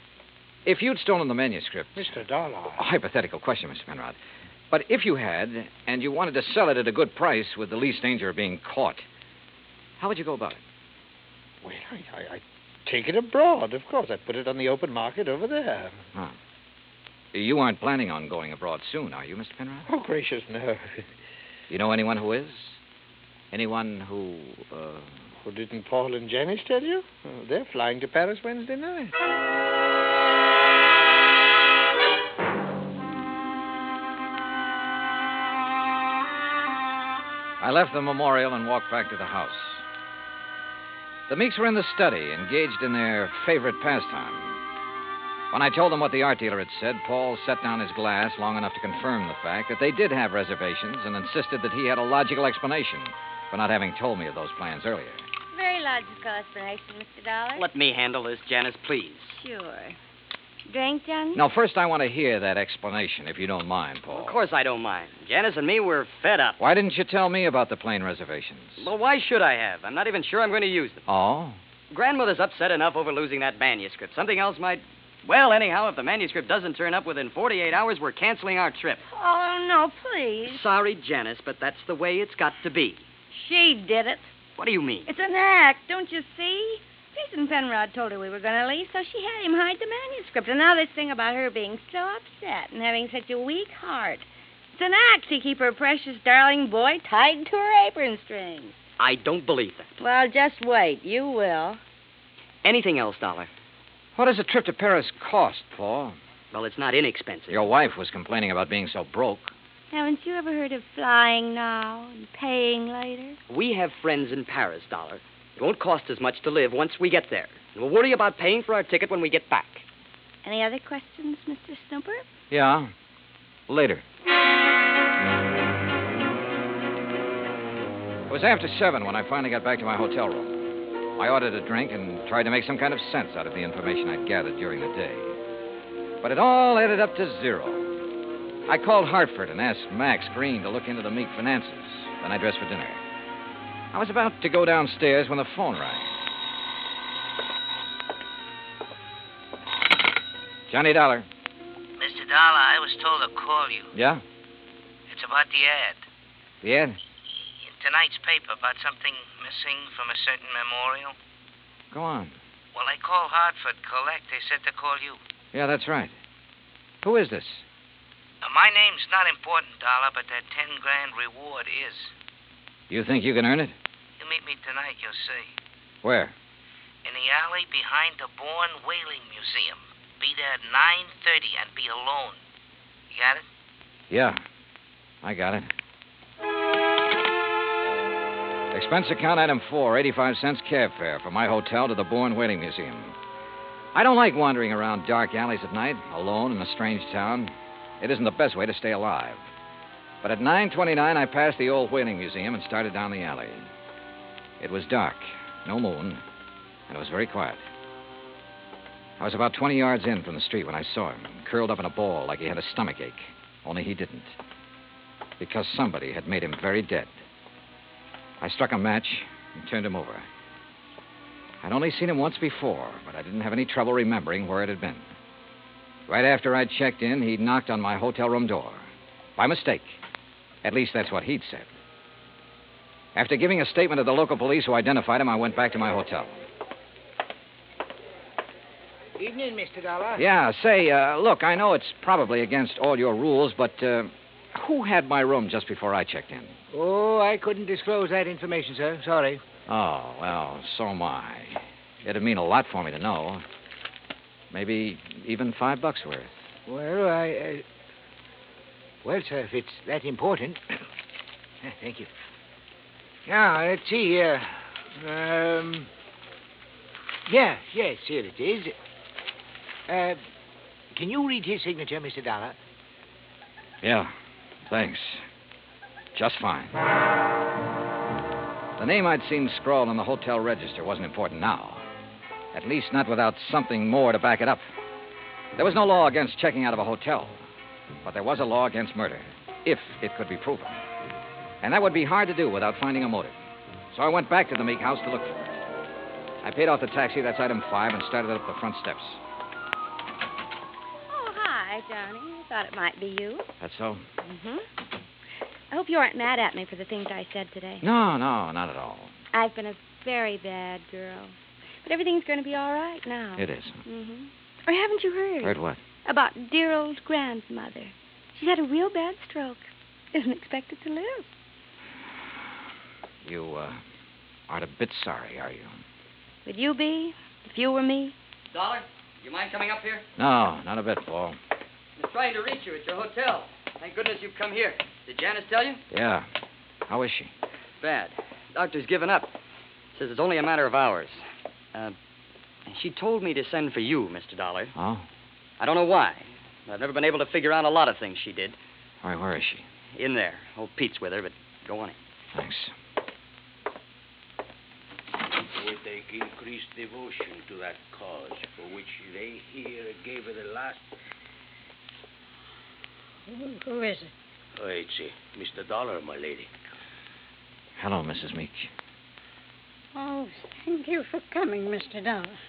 If you'd stolen the manuscript. Mr. Dollar. A hypothetical question, Mr. Penrod. But if you had, and you wanted to sell it at a good price with the least danger of being caught, how would you go about it? Well, I, I, I take it abroad, of course. I put it on the open market over there. You aren't planning on going abroad soon, are you, Mr. Penrod? Oh, gracious, no. You know anyone who is? Anyone who. Uh... Well, didn't Paul and Janice tell you? Oh, they're flying to Paris Wednesday night. I left the memorial and walked back to the house. The Meeks were in the study, engaged in their favorite pastime. When I told them what the art dealer had said, Paul set down his glass long enough to confirm the fact that they did have reservations and insisted that he had a logical explanation for not having told me of those plans earlier. Very logical explanation, Mr. Dollar. Let me handle this, Janice, please. Sure. Drink, Johnny? Now, first, I want to hear that explanation, if you don't mind, Paul. Of course I don't mind. Janice and me, we're fed up. Why didn't you tell me about the plane reservations? Well, why should I have? I'm not even sure I'm going to use them. Oh? Grandmother's upset enough over losing that manuscript. Something else might. Well, anyhow, if the manuscript doesn't turn up within 48 hours, we're canceling our trip. Oh, no, please. Sorry, Janice, but that's the way it's got to be. She did it. What do you mean? It's an act, don't you see? Peterson Penrod told her we were going to leave, so she had him hide the manuscript. And now this thing about her being so upset and having such a weak heart. It's an act to keep her precious darling boy tied to her apron strings. I don't believe that. Well, just wait. You will. Anything else, Dollar? What does a trip to Paris cost, Paul? Well, it's not inexpensive. Your wife was complaining about being so broke. Haven't you ever heard of flying now and paying later? We have friends in Paris, Dollar. It won't cost as much to live once we get there. And we'll worry about paying for our ticket when we get back. Any other questions, Mr. Snooper? Yeah. Later. It was after seven when I finally got back to my hotel room. I ordered a drink and tried to make some kind of sense out of the information I'd gathered during the day. But it all added up to zero. I called Hartford and asked Max Green to look into the Meek finances. Then I dressed for dinner. I was about to go downstairs when the phone rang. Johnny Dollar. Mr. Dollar, I was told to call you. Yeah? It's about the ad. The ad? In tonight's paper about something missing from a certain memorial. Go on. Well, I called Hartford Collect. They said to call you. Yeah, that's right. Who is this? Uh, my name's not important, Dollar, but that ten grand reward is. You think you can earn it? You meet me tonight, you'll see. Where? In the alley behind the Bourne Whaling Museum. Be there at 9.30 and be alone. You got it? Yeah, I got it. Expense account item four, 85 cents cab fare from my hotel to the Bourne Whaling Museum. I don't like wandering around dark alleys at night, alone in a strange town. It isn't the best way to stay alive. But at 9:29 I passed the old whaling museum and started down the alley. It was dark, no moon, and it was very quiet. I was about 20 yards in from the street when I saw him, curled up in a ball like he had a stomach ache. Only he didn't. Because somebody had made him very dead. I struck a match and turned him over. I'd only seen him once before, but I didn't have any trouble remembering where it had been. Right after I'd checked in, he'd knocked on my hotel room door. By mistake. At least that's what he'd said. After giving a statement to the local police who identified him, I went back to my hotel. Evening, Mr. Dollar. Yeah, say, uh, look, I know it's probably against all your rules, but uh, who had my room just before I checked in? Oh, I couldn't disclose that information, sir. Sorry. Oh, well, so am I. It'd mean a lot for me to know. Maybe even five bucks worth. Well, I. Uh... Well, sir, if it's that important. Thank you. Now, let's see here. Um. Yeah, yes, here it is. Uh, can you read his signature, Mr. Dollar? Yeah, thanks. Just fine. The name I'd seen scrawled on the hotel register wasn't important now. At least not without something more to back it up. There was no law against checking out of a hotel. But there was a law against murder, if it could be proven. And that would be hard to do without finding a motive. So I went back to the Meek house to look for it. I paid off the taxi, that's item five, and started up the front steps. Oh, hi, Johnny. I thought it might be you. That's so? Mm-hmm. I hope you aren't mad at me for the things I said today. No, no, not at all. I've been a very bad girl. But everything's going to be all right now. It is. Mm-hmm. Or haven't you heard? Heard what? about dear old grandmother. She had a real bad stroke. Isn't expected to live. You uh, aren't a bit sorry, are you? Would you be if you were me? Dollar, you mind coming up here? No, not a bit, Paul. I was trying to reach you at your hotel. Thank goodness you've come here. Did Janice tell you? Yeah. How is she? Bad. Doctor's given up. Says it's only a matter of hours. Uh, she told me to send for you, Mr. Dollar. Oh? I don't know why. I've never been able to figure out a lot of things she did. All right, where is she? In there. Old Pete's with her, but go on in. Thanks. would take increased devotion to that cause for which they here gave her the last. Who, who is it? Oh, it's uh, Mr. Dollar, my lady. Hello, Mrs. Meek. Oh, thank you for coming, Mr. Dollar.